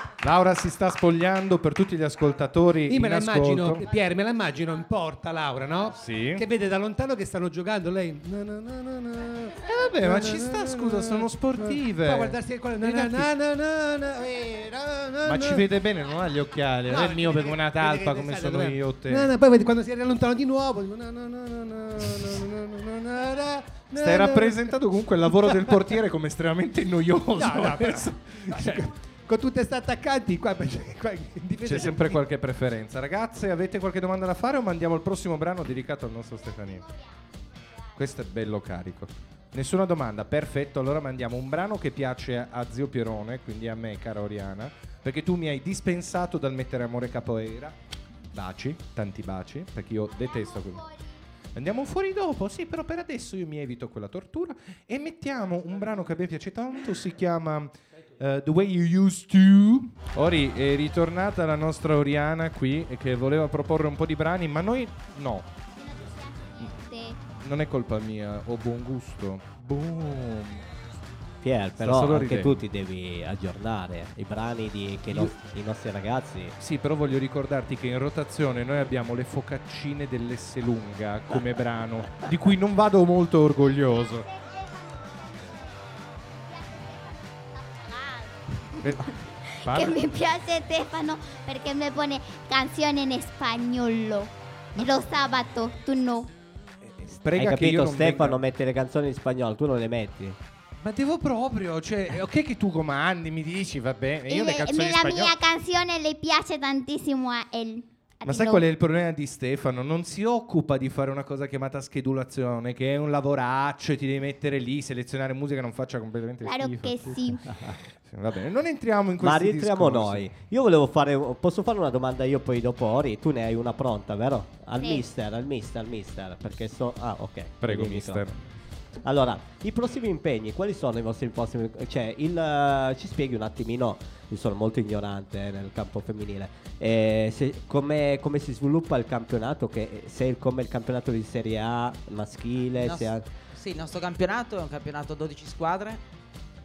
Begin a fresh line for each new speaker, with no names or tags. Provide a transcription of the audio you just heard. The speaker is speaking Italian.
Laura si sta spogliando per tutti gli ascoltatori
Io me
in
la
ascolto.
immagino, Pier, me la immagino in porta Laura, no?
Sì.
Che vede da lontano che stanno giocando lei. Na, na, na, na, na.
Eh vabbè, ma ci sta, scusa, sono sportive.
Fa guardarsi il collo. na, na, na, na, na, na, eh, na, na,
Ma
na.
ci vede bene, non ha gli occhiali, non è miope come una talpa come sono io o te.
No, no, poi vedi, quando si allontana di nuovo. dico, na, na, na, na, na, na, na, na, na, na, na,
Stai
na.
rappresentando comunque il lavoro del portiere come estremamente noioso.
No, no, però-
Cioè,
Con tutte ste attaccanti, qua, qua in difesa
C'è sempre qualche preferenza. Ragazze, avete qualche domanda da fare o mandiamo il prossimo brano dedicato al nostro Stefanino? Questo è bello carico. Nessuna domanda, perfetto. Allora mandiamo un brano che piace a zio Pierone, quindi a me, cara Oriana, perché tu mi hai dispensato dal mettere amore capoeira. Baci, tanti baci, perché io detesto quello. Andiamo fuori dopo, sì, però per adesso io mi evito quella tortura e mettiamo un brano che a me piace tanto, si chiama eh, The Way You Used To. Ori, è ritornata la nostra Oriana qui e che voleva proporre un po' di brani, ma noi no,
Te-
non è colpa mia, ho buon gusto. Boom.
Pier,
Sta
però
solo
anche
ridendo.
tu ti devi aggiornare i brani di, che
Io-
nos- i nostri ragazzi.
Sì, però voglio ricordarti che in rotazione noi abbiamo le focaccine dell'Esselunga come brano, di cui non vado molto orgoglioso. Eh, parla.
Que me piace Stefano porque me pone canción en español. Los sábados, tú no.
Prega
Hai
che io
capito
non
Stefano
venga-
mette le canzoni in spagnolo, tu non le metti.
Ma devo proprio, cioè, è ok che tu comandi, mi dici, va bene, io
Y
le
le-
canzoni in
la
spagnolo...
mía canción le piace tantísimo a él. A
Ma
ti
sai
no.
qual è il problema di Stefano? Non si occupa di fare una cosa chiamata schedulazione, che è un lavoraccio e ti devi mettere lì, selezionare musica non faccia completamente
Claro
schifo.
che sì.
Va bene, non entriamo in
Ma
questi
rientriamo
discorsi.
noi. Io volevo fare. Posso fare una domanda io poi dopo Ori? Tu ne hai una pronta, vero? Al
Sì.
mister, al mister, al mister. Perché so. Ah, ok.
Prego,
Dimmi,
mister.
microfono. Allora, i prossimi impegni, quali sono i vostri prossimi? Cioè, il, eh, ci spieghi un attimino, io sono molto ignorante eh, nel campo femminile, eh, se- come, come si sviluppa il campionato, che, se è come il campionato di Serie A maschile,
Il nos-
se ha-
Sì, il nostro campionato è un campionato a 12 squadre.